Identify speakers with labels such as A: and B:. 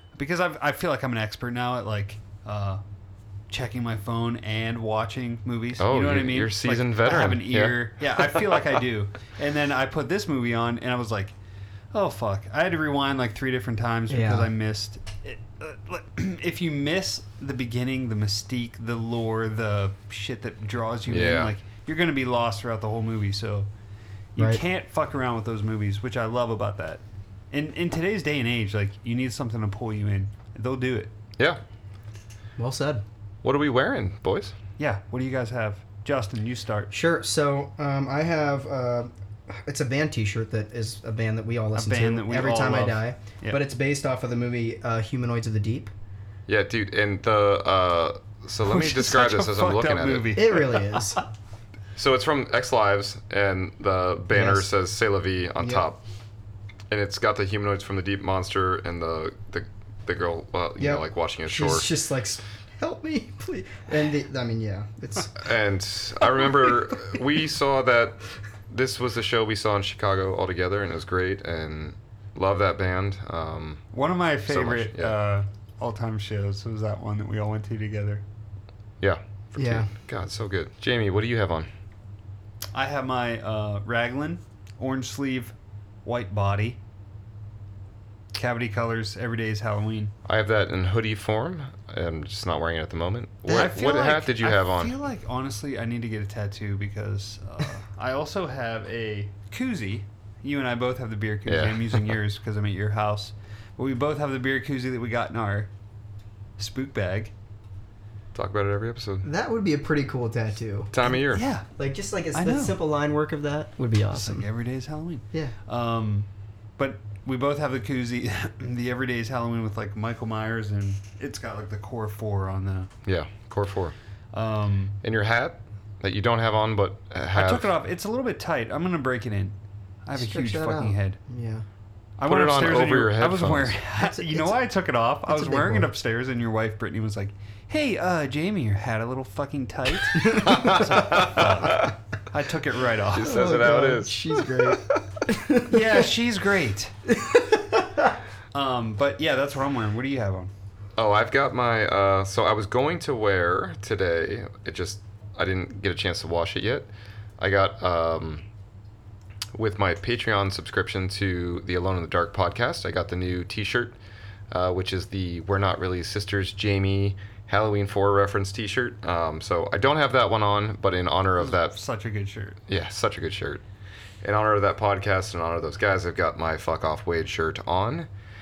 A: because I I feel like I'm an expert now at like uh, checking my phone and watching movies.
B: Oh,
A: you know what I
B: you're-
A: mean?
B: you're
A: Like,
B: seasoned
A: I have
B: veteran.
A: an
B: Yeah.
A: ear. Yeah. I feel like I do. And then I put this movie on, and I was like, oh fuck! I had to rewind like three different times because
C: Yeah.
A: I missed. It, uh, like, if you miss the beginning, the mystique, the lore, the shit that draws you in,
B: Yeah.
A: like you're gonna be lost throughout the whole movie. So you
C: Right.
A: can't fuck around with those movies, which I love about that. In in today's day and age, like you need something to pull you in. They'll do it.
B: Yeah.
C: Well said.
B: What are we wearing, boys?
A: Yeah. What do you guys have, Justin? You start.
C: Sure. So um, I have uh, it's a band T-shirt that is a band that we all listen
A: band
C: to
A: that we
C: every
A: all
C: time
A: love.
C: I die.
A: Yeah.
C: But it's based off of the movie uh, Humanoids of the Deep.
B: Yeah, dude, and the uh, so let me
A: Which is
B: describe
A: Oh, such
B: this
A: a
B: as I'm
A: fucked
B: looking
A: up
B: at
A: movie.
B: it.
C: It really is.
B: So it's from X Lives, and the banner
C: Yes.
B: says "C'est la vie" on
C: Yep.
B: top, and it's got the humanoids from the Deep Monster and the the, the girl, uh, you
C: Yep.
B: know, like watching
C: She's
B: ashore.
C: just like, help me, please. And the, I mean, yeah, it's
B: And I remember we saw that this was the show we saw in Chicago all together, and it was great, and love that band. Um,
A: One of my
B: So much,
A: favorite
B: yeah.
A: uh, all-time shows was that one that we all went to together.
B: yeah, for two.
C: Yeah.
B: God, so good. Jamie, what do you have on?
A: I have my uh, raglan, orange sleeve, white body, cavity colors. Every day is Halloween.
B: I have that in hoodie form. I'm just not wearing it at the moment.
A: I
B: What,
A: feel
B: what
A: like-
B: hat did you have
A: I
B: on?
A: feel like honestly, I need to get a tattoo because uh, I also have a koozie. You and I both have the beer koozie.
B: Yeah.
A: I'm using yours because I'm at your house, but we both have the beer koozie that we got in our spook bag.
B: Talk about it every episode.
C: that would be a pretty cool tattoo.
B: Time of year.
A: Yeah,
C: Like just like it's
A: I
C: the
A: know.
C: simple line work of that would be
A: it's
C: awesome.
A: like every day is Halloween.
C: yeah.
A: Um, but we both have the koozie. the everyday is Halloween with like Michael Myers, and it's got like the core four on the.
B: Yeah, core four.
A: Um,
B: And your hat that you don't have on, but have.
A: I took it off. It's a little bit tight. I'm gonna break it in. I have
C: Stretch
A: a huge
C: that
A: fucking
C: out.
A: head.
C: Yeah.
A: I
B: Put it on
A: and
B: over
A: you-
B: your
A: I was
B: headphones.
A: wearing.
C: It's a-
A: you know
C: it's a-
A: why I took it off? I
C: it's a
A: was
C: big
A: wearing
C: one.
A: it upstairs, and your wife Brittany was like, "Hey, uh, Jamie, your hat a little fucking tight." I, was like, "Fuck." I took it right off.
B: She says it how it is.
C: Oh, She's great.
A: yeah, she's great. um, but yeah, that's what I'm wearing. What do you have on?
B: Oh, I've got my. Uh, so I was going to wear today. It just I didn't get a chance to wash it yet. I got um, with my Patreon subscription to the Alone in the Dark podcast. I got the new T-shirt, uh, which is the "We're Not Really Sisters" Jamie Halloween Four reference T-shirt. Um, so I don't have that one on, but in honor of that
A: Such a good shirt.
B: Yeah, such a good shirt. In honor of that podcast, in honor of those guys, I've got my "fuck off Wade" shirt on,